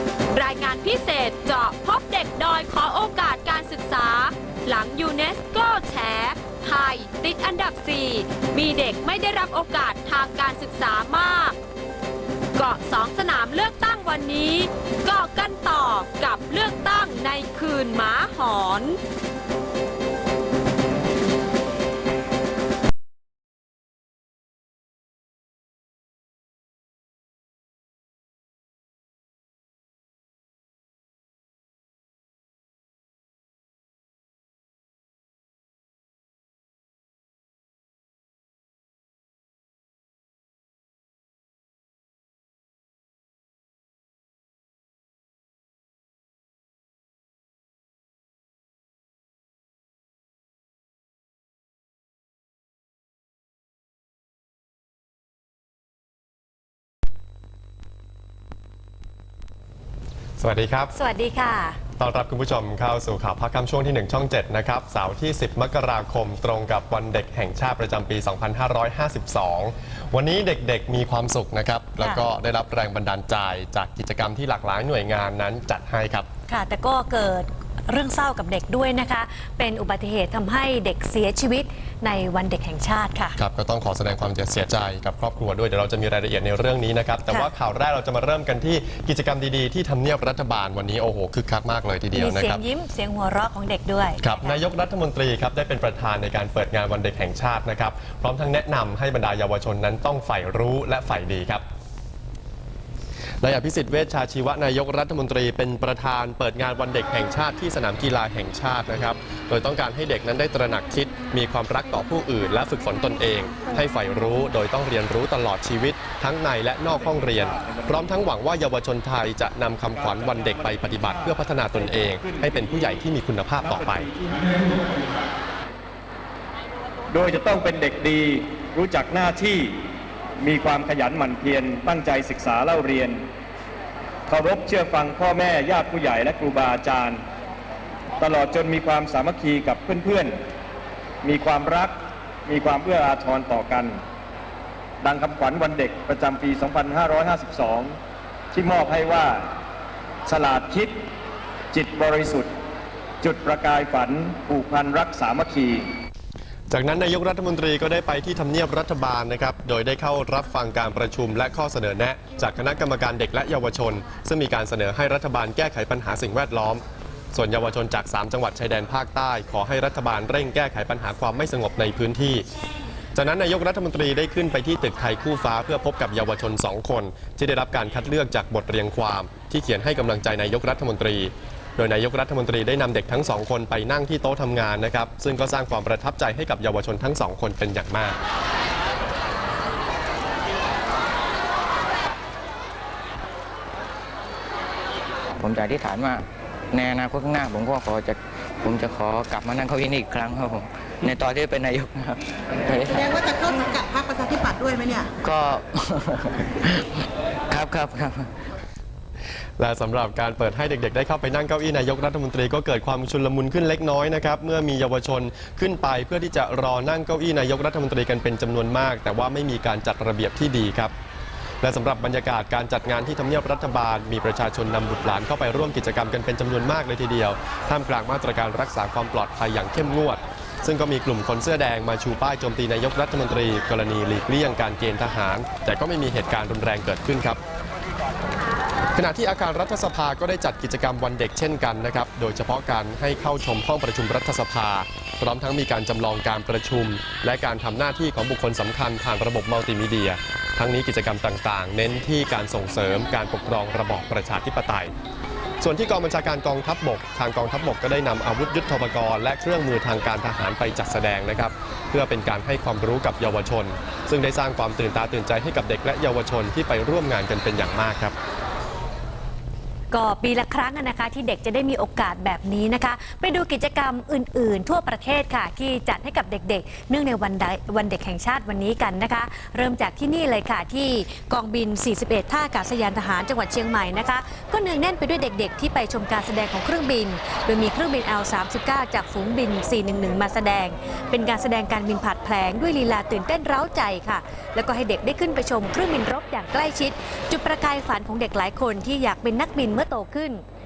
รายงานพิเศษเจาะพบเด็กดอยขอโอกาสการศึกษา หลังยูเนสโกแฉไทยติดอันดับ 4 มีเด็กไม่ได้รับโอกาสทางการศึกษามาก เกาะสองสนามเลือกตั้งวันนี้กาะกันต่อกับเลือกตั้งในคืนหมาหอน สวัสดีครับ สวัสดีค่ะ ต้อนรับคุณผู้ชมเข้าสู่ข่าวพักคำช่วงที่ 1 ช่อง 7 นะครับ เสาร์ที่ 10 มกราคมตรงกับวันเด็กแห่งชาติประจำปี 2552 วันนี้เด็กๆมีความสุขนะครับ แล้วก็ได้รับแรงบันดาลใจจากกิจกรรมที่หลากหลายหน่วยงานนั้นจัดให้ครับ ค่ะ แต่ก็เกิด เรื่องเศร้ากับเด็กด้วยนะคะ เป็นอุบัติเหตุทำให้เด็กเสียชีวิตในวันเด็กแห่งชาติค่ะครับก็ต้องขอแสดงความเสียใจกับครอบครัวด้วยเดี๋ยวเราจะมีรายละเอียดในเรื่องนี้นะครับแต่ว่าข่าวแรกเราจะมาเริ่มกันที่กิจกรรมดีๆที่ทำเนียบรัฐบาลวันนี้โอ้โหคึกคักมากเลยทีเดียวมีนะเสียคงรับยิ้มเสียงหัวเราะของเด็กด้วยครับะะนายกรัฐมนตรีครับได้เป็นประธานในการเปิดงานวันเด็กแห่งชาตินะครับพร้อมทั้งแนะนำให้บรรดาเยาวชนนั้นต้องใฝ่รู้และใฝ่ดีครับ นายอภิสิทธิ์เวชชาชีวะนายกรัฐมนตรีเป็นประธานเปิดงานวันเด็กแห่งชาติที่สนามกีฬาแห่งชาตินะครับ โดยต้องการให้เด็กนั้นได้ตระหนักคิด มีความรักต่อผู้อื่น และฝึกฝนตนเอง ให้ใฝ่รู้โดยต้องเรียนรู้ตลอดชีวิต ทั้งในและนอกห้องเรียน พร้อมทั้งหวังว่าเยาวชนไทยจะนำคำขวัญวันเด็กไปปฏิบัติเพื่อพัฒนาตนเอง ให้เป็นผู้ใหญ่ที่มีคุณภาพต่อไป โดยจะต้องเป็นเด็กดี รู้จักหน้าที่ มีความขยันหมั่นเพียรตั้งใจศึกษาเล่าเรียน เคารพเชื่อฟังพ่อแม่ญาติผู้ใหญ่และครูบาอาจารย์ ตลอดจนมีความสามัคคีกับเพื่อนๆ มีความรัก มีความเอื้ออาทรต่อกัน ดังคำขวัญวันเด็กประจำปี 2552 ที่มอบให้ว่า ฉลาดคิด จิตบริสุทธิ์ จุดประกายฝันผูกพันรักสามัคคี จากนั้นนายกรัฐมนตรีก็ได้ไปที่ทำเนียบรัฐบาลนะครับ โดยได้เข้ารับฟังการประชุมและข้อเสนอแนะ จากคณะกรรมการเด็กและเยาวชน ซึ่งมีการเสนอให้รัฐบาลแก้ไขปัญหาสิ่งแวดล้อม ส่วนเยาวชนจาก 3 จังหวัดชายแดนภาคใต้ ขอให้รัฐบาลเร่งแก้ไขปัญหาความไม่สงบในพื้นที่ จากนั้นนายกรัฐมนตรีได้ขึ้นไปที่ตึกไทยคู่ฟ้าเพื่อพบกับเยาวชน 2 คน ที่ได้รับการคัดเลือกจากบทเรียงความ ที่เขียนให้กำลังใจนายกรัฐมนตรี ดยนายกรัฐมนตรีได้นำเด็กทั้งสองคนไปนั่งที่โต๊ะทำงานนะครับ ซึ่งก็สร้างความประทับใจให้กับเยาวชนทั้งสองคนเป็นอย่างมากผมจะอธิษฐานว่าในอนาคตข้างหน้า ผมก็ขอจะผมจะขอกลับมานั่งเก้าอี้นี้อีกครั้งครับผมในตอนที่เป็นนายกนะครับแสดงว่าจะเข้าสังกัดพรรคประชาธิปัตย์ด้วยไหมเนี่ย ก็ ครับครับครับ และสำหรับการเปิดให้เด็กๆ ได้เข้าไปนั่งเก้าอี้นายกรัฐมนตรีก็เกิดความชุลมุนขึ้นเล็กน้อยนะครับเมื่อมีเยาวชนขึ้นไปเพื่อที่จะรอนั่งเก้าอี้นายกรัฐมนตรีกันเป็นจำนวนมาก แต่ว่าไม่มีการจัดระเบียบที่ดีครับและสำหรับบรรยากาศการจัดงานที่ทำเนียบรัฐบาล มีประชาชนนำบุตรหลานเข้าไปร่วมกิจกรรมกันเป็นจำนวนมากเลยทีเดียว ท่ามกลางมาตรการรักษาความปลอดภัยอย่างเข้มงวด ซึ่งก็มีกลุ่มคนเสื้อแดงมาชูป้ายโจมตีนายกรัฐมนตรี กรณีหลีกเลี่ยงการเกณฑ์ทหาร แต่ก็ไม่มีเหตุการณ์รุนแรงเกิดขึ้นครับ ขณะที่อาคารรัฐสภาก็ได้จัดกิจกรรมวันเด็กเช่นกันนะครับ โดยเฉพาะการให้เข้าชมห้องประชุมรัฐสภา พร้อมทั้งมีการจำลองการประชุม และการทำหน้าที่ของบุคคลสำคัญผ่านระบบมัลติมีเดีย ทั้งนี้กิจกรรมต่างๆ เน้นที่การส่งเสริมการปกครองระบอบประชาธิปไตย ส่วนที่กองบัญชาการกองทัพบกทางกองทัพบกก็ได้นำอาวุธยุทโธปกรณ์และเครื่องมือทางการทหารไปจัดแสดงนะครับ เพื่อเป็นการให้ความรู้กับเยาวชน ซึ่งได้สร้างความตื่นตาตื่นใจให้กับเด็กและเยาวชนที่ไปร่วมงานกันเป็นอย่างมากครับ ก็ปีละครั้งนะคะ ที่เด็กจะได้มีโอกาสแบบนี้นะคะ ไปดูกิจกรรมอื่น ๆ ทั่วประเทศค่ะ ที่จัดให้กับเด็ก ๆ เนื่องในวันใดวันเด็กแห่งชาติวันนี้กันนะคะ เริ่มจากที่นี่เลยค่ะ ที่กองบิน 41 ท่าอากาศยานทหารจังหวัดเชียงใหม่นะคะ ก็เนืองแน่นไปด้วยเด็ก ๆ ที่ไปชมการแสดงของเครื่องบิน โดยมีเครื่องบิน L39 จากฝูงบิน 411 มาแสดง เป็นการแสดงการบินผัดแผลงด้วยลีลาตื่นเต้นเร้าใจค่ะ แล้วก็ให้เด็กได้ขึ้นไปชมเครื่องบินรบอย่างใกล้ชิด จุดประกายฝันของเด็กหลายคนที่อยากเป็นนักบินมื่อโตขึ้น